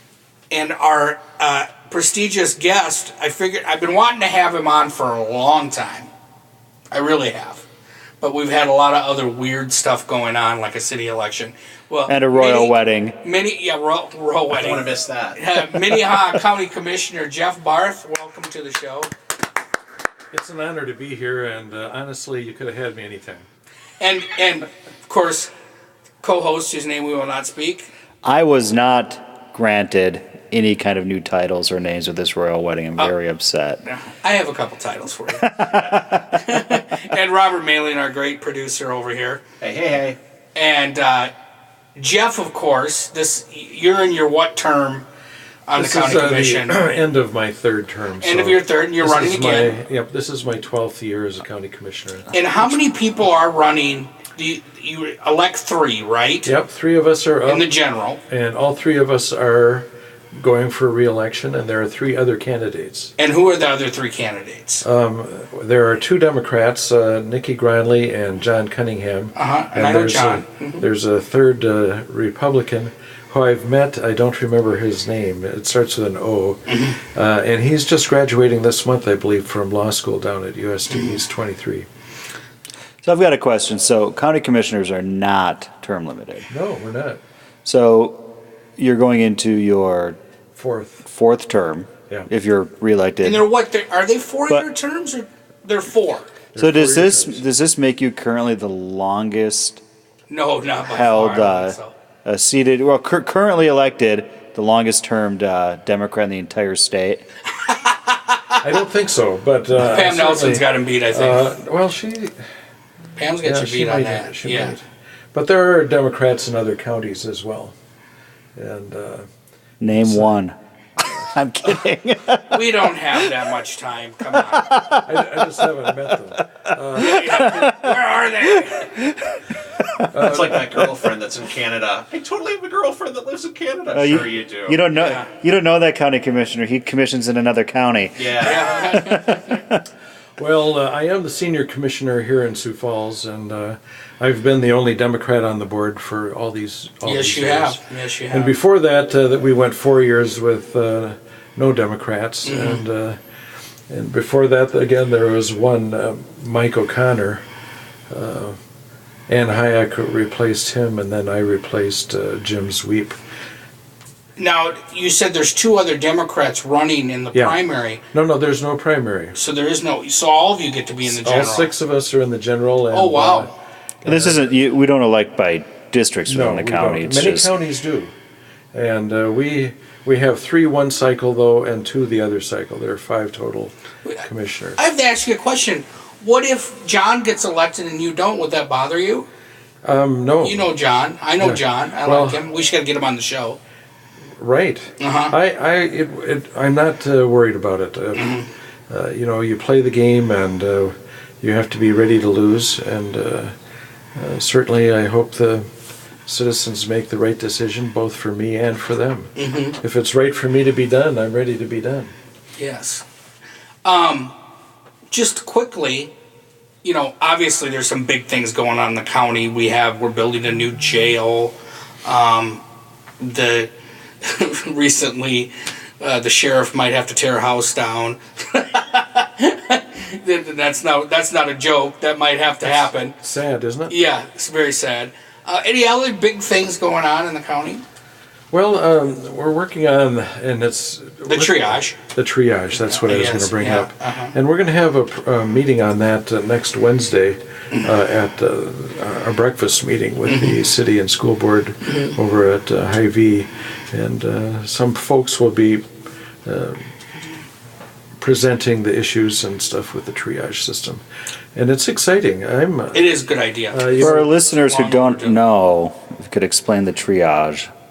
and our uh, prestigious guest. I figured I've been wanting to have him on for a long time. I really have. But we've had a lot of other weird stuff going on, like a city election. Well, and a royal many- wedding. Many, yeah, royal, royal I don't wedding. want to miss that. Uh, Minnehaha County Commissioner Jeff Barth, welcome to the show. It's an honor to be here, and uh, honestly, you could have had me anytime. And, and of course, co host, whose name we will not speak. I was not granted any kind of new titles or names with this royal wedding. I'm very upset. I have a couple titles for you. and Robert Malin, our great producer over here. Hey, hey, hey. And uh, Jeff, of course, this you're in your what term on This the is county uh, commission? the end of my third term. End of your third, and you're running again. My, yep, this is my 12th year as a county commissioner. and how many people are running? Do you, you elect three, right? Yep, three of us are up, In the general. and all three of us are going for reelection, and there are three other candidates. And who are the other three candidates? Uh, There are two Democrats, uh, Nikki Grindley and John Cunningham. Uh-huh, and I know there's, John. Mm-hmm. A, there's a third uh, Republican who I've met. I don't remember his name. It starts with an O. Mm-hmm. Uh, and he's just graduating this month, I believe, from law school down at USD. Mm-hmm. He's 23. So I've got a question. So county commissioners are not term limited. No, we're not. So you're going into your Fourth. fourth term Yeah. if you're and they're reelected. what? They're, are they four-year But- terms or they're four? So does four-year this terms. does this make you currently the longest No, not by far. I held don't uh, think so. uh, seated, well, cur- currently elected, the longest termed uh, Democrat in the entire state? I don't think so, but. Pam Uh, certainly- Nelson's got him beat, I think. Uh, well, she. Pam's got Yeah, you she beat on might, that. She yeah. might. But there are Democrats in other counties as well. And. Uh, Name one. I'm kidding. We don't have that much time. Come on. I, I just haven't met them. Where are they? That's like my girlfriend that's in Canada. I totally have a girlfriend that lives in Canada. Oh, sure you, do. You don't know. Yeah. You don't know that county commissioner. He commissions in another county. Yeah. Well, uh, I am the senior commissioner here in Sioux Falls, and uh, I've been the only Democrat on the board for all these. All Yes, these you years. have. Yes, you And have. before that, uh, that we went four years with uh, no Democrats, Mm-hmm. and uh, and before that, again, there was one uh, Mike O'Connor. Uh, Ann Hayek replaced him, and then I replaced uh, Jim Zweep. Now, you said there's two other Democrats running in the Yeah. primary, No, no, there's no primary. so there is no. So all of you get to be in the general. All six of us are in the general. And, Oh, uh, wow. This isn't. You, we don't elect by districts within the we county. don't. It's Many just counties do, and uh, we we have three one cycle though, and two the other cycle. There are five total commissioners. I have to ask you a question. What if John gets elected and you don't? Would that bother you? Um, no, You know John. I know Yeah. John. I Well- like him. We should gotta get him on the show. right? Uh-huh. I I it, it, I'm not uh, worried about it. Uh, uh, you know, you play the game, and uh, you have to be ready to lose. And uh, uh, certainly, I hope the citizens make the right decision, both for me and for them. Mm-hmm. If it's right for me to be done, I'm ready to be done. Yes. Um, just quickly, you know, obviously there's some big things going on in the county. We have we're building a new jail. Um, the recently, uh, the sheriff might have to tear a house down. That- that's not that's not a joke. That might have to happen. Sad, isn't it? Yeah, it's very sad. Uh, any other big things going on in the county? Well, um, we're working on, and it's The triage. The triage. That's what I was Yes, going to bring yeah, up, uh-huh. and we're going to have a, pr- a meeting on that uh, next Wednesday uh, at uh, a breakfast meeting with Mm-hmm. the city and school board over at uh, High V, and uh, some folks will be. Uh, presenting the issues and stuff with the triage system and it's exciting i'm uh, It is a good idea. uh, you for our know, listeners who Long don't overdue. know. If you could explain the triage